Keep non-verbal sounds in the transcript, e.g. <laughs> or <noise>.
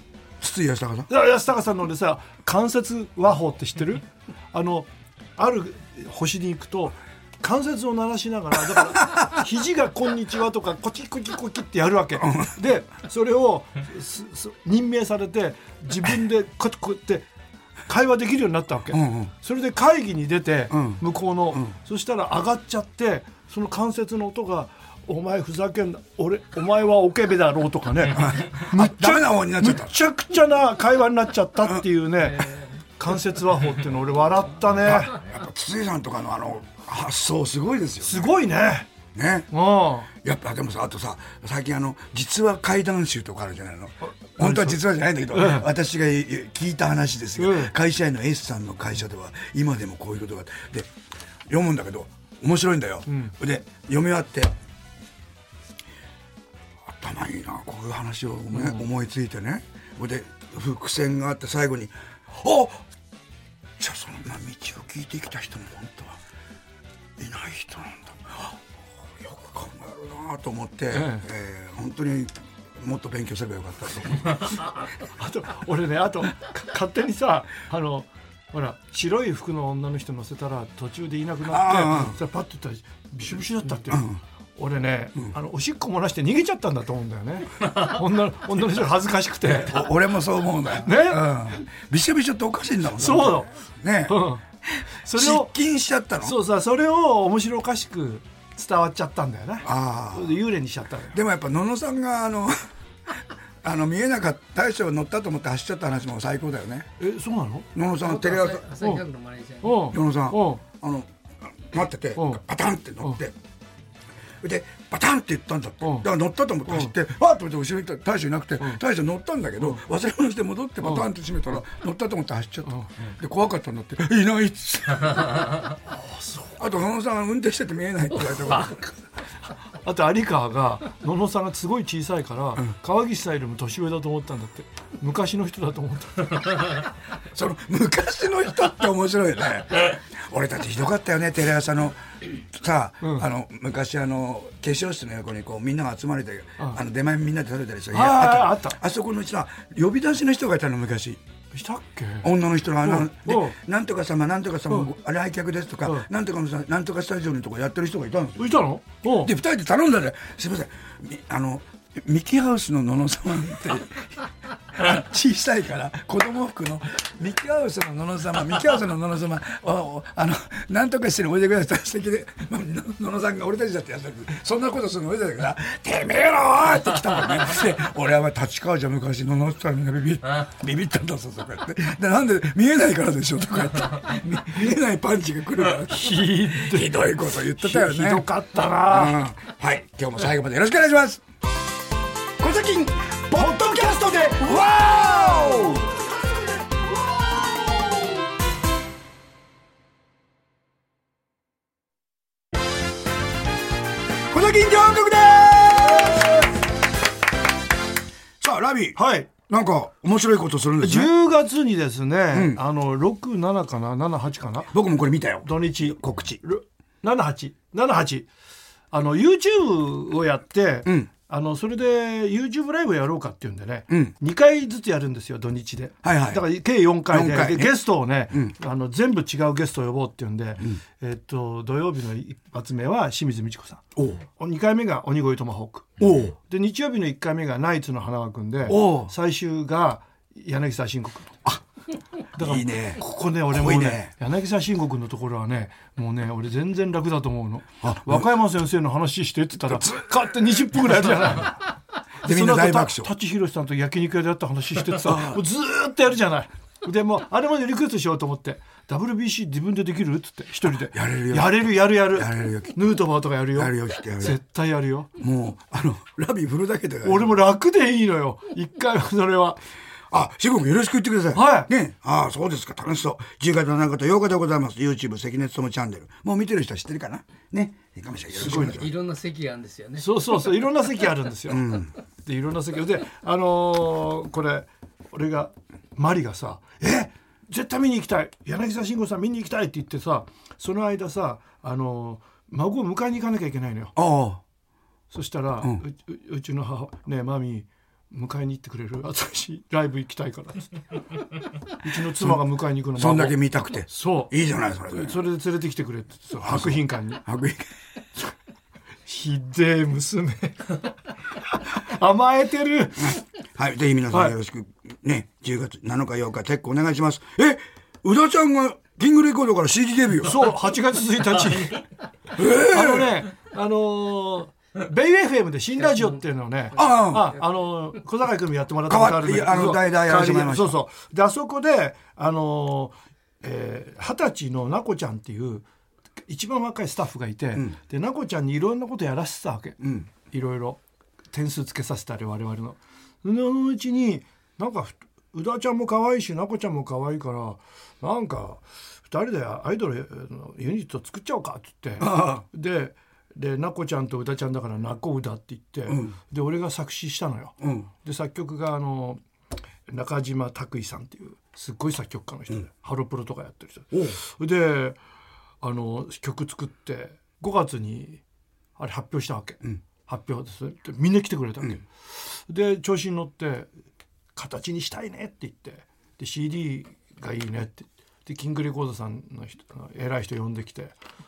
筒井康隆さんいや安高さんのでさ、関節和法って知っ <laughs> てる。あの、ある星に行くと。関節を鳴らしながらだ <laughs> から肘が「こんにちは」とか「こちこちこち」ってやるわけでそれをすす任命されて自分でこうやってこうやって会話できるようになったわけ、うんうんそれで会議に出て、ん向こうの、そしたら上がっちゃってその関節の音が「お前ふざけんな俺お前はオケベだろ」うとか <laughs> ねむっダメな方になっちゃったむちゃくちゃな会話になっちゃったっていうね関節話法っていうの俺笑ったねやっぱ筒井さんとかのあの発想すごいですよすごいねねうんあやっぱでもさあとさ最近あの実は怪談集とかあるじゃないの本当は実はじゃないんだけど、私がい聞いた話ですが、うん会社員の S さんの会社では今でもこういうことがあってで読むんだけど面白いんだよ、で読み終わって頭いいなこういう話を、ね思いついてねほいで伏線があって最後に「おじゃあそんな道を聞いてきた人も本当はいない人なんだあよく考えるなと思って、ええー本当にもっと勉強すればよかったと思うと俺ねあとか勝手にさあのほら白い服の女の人乗せたら途中でいなくなああってそしたらパッと言ったらビシュビシュだったっていう。俺ね、あのおしっこ漏らして逃げちゃったんだと思うんだよ <laughs> ね女の女の人が恥ずかしくてお俺もそう思うんだよ、ねうん、びしょびしょっておかしいんだもんそうねえうんそれ失を禁しちゃったのそうさそれを面白おかしく伝わっちゃったんだよなあそれで幽霊にしちゃったのよあでもやっぱ野々さんがあの <laughs> あの見えなかった大将が乗ったと思って走っちゃった話も最高だよねえそうなの野々さんテレ朝朝日学のマネージャーにう与ん野さんうんあの待っててうんパタンって乗ってでパタンって言ったんだってうんだから乗ったと思って走ってわーっと思って後ろに行ったら大将いなくて大将乗ったんだけど忘れ物して戻ってパタンって閉めたら乗ったと思って走っちゃったで怖かったんだっていないっつって <laughs> あと野々さんは運転してて見えないって言われたか <laughs> らあと有川が <laughs> 野々さんがすごい小さいから川岸さんよりも年上だと思ったんだって昔の人だと思った <laughs> その昔の人って面白いね俺たちひどかったよねテレ朝のさあ,、うんあの昔あの化粧室の横にこうみんなが集まれて、んあの出前みんなで食べたりしたはいはいあったあそこのうちの呼び出しの人がいたの昔。したっけ女の人のあの、うんでうんなんとか様なんとか様、うんあれ来客ですとか、うんなんとかのさなんとかスタジオのとこやってる人がいたんですよいたのおうで二人で頼んだらすいませんみあのミキハウスの野々様って <laughs> 小さいから子供服のミキハウスの野々様ミキハウスの野々様おおあのなんとかしておいでください素敵でまあの野々さんが俺たちだってやってるそんなことするの俺たちだから「てめえらおい!」って来たもんねで俺は立川じゃ昔野々って言ったらみんなビビビビったんだぞとか言ってでなんで見えないからでしょとか言って見見えないパンチが来るからひ <laughs> ひどいこと言ってたよねひどかっうたな、んはい、今日も最後までよろしくお願いします。小崎ポッドキャストでワオ。小崎上国です。さあ、ラビー、はいなんか面白いことするんですね。 10月にですね、んあの67かな78かな僕もこれ見たよ。土日告知。 7878あの YouTube をやって、うんあのそれで YouTube ライブやろうかっていうんでね、うん2回ずつやるんですよ土日で、はいはいだから計4回で四回ねでゲストをね、あの全部違うゲストを呼ぼうっていうんで、えっと土曜日の一発目は清水美智子さんおうお2回目が鬼越トマホークおうで日曜日の1回目がナイツの花輪君でおう最終が柳沢慎吾君だからいいねここね俺も濃いねね柳沢慎吾君のところはねもうね俺全然楽だと思うのあ和歌山先生の話してって言ったらカッて20分ぐらいやるじゃない <laughs> でみんな大爆その後笑。舘ひろしさんと焼肉屋で会った話しててさ <laughs> もうずーっとやるじゃないでもうあれまでリクエストしようと思って WBC 自分でできるっつって一人でやれるよやれるやるやるやれるよヌートバーとかやるよやるよきっとやるよ絶対やるよもうあのラビー振るだけで。俺も楽でいいのよ一回はそれはあ、シゴ君よろしく言ってください。はいねああ、そうですか。楽しそう。10月7日と8日でございます。YouTube 関根勤チャンネル。もう見てる人は知ってるかなね。いいかもしれない。よろしくお願いしまいろんな席があるんですよね。そうそうそういろんな席あるんですよ、でいろんな席であのーこれ俺がマリがさ「え絶対見に行きたい柳沢慎吾さん見に行きたい」って言ってさその間さあのー孫を迎えに行かなきゃいけないのよす。あそしたら、うううちの母「ねえマミー迎えに行ってくれる私ライブ行きたいから」つってうちの妻が迎えに行くのあ、そんだけ孫見たくて。そういいじゃない、それ。それで連れてきてくれって言ってさ博品館に白衣ひでえ娘 <laughs> 甘えてるはい。ぜひ皆さんよろしく。ね。10月7日8日、チェックお願いします。え、宇田ちゃんがキングレコードから CD デビュー。そう、8月1日。 <laughs> あのね、あのーベイ FM で新ラジオっていうのをね、ああ、あのー小坂井君にやってもらったことあるんだけど代わってあの代々やらせてもらいましたそうそう。で、あそこで、あのーえー、20歳のなこちゃんっていう、一番若いスタッフがいて、で、なこちゃんにいろんなことやらせてたわけ。いろいろ。点数つけさせたり、我々の。そのうちに、なんかふ、宇田ちゃんも可愛いし、なこちゃんも可愛いから、なんか、二人でアイドルあのユニット作っちゃおうかっつって <laughs> ででなこちゃんと歌ちゃんだからなこ歌って言って、で俺が作詞したのよ、で作曲があの中島拓衣さんっていうすっごい作曲家の人で、ハロプロとかやってる人であの曲作って5月にあれ発表したわけ、発表ですでみんな来てくれたわけ、で調子に乗って形にしたいねって言ってで CD がいいねってでキングレコードさんの人あの偉い人呼んできて「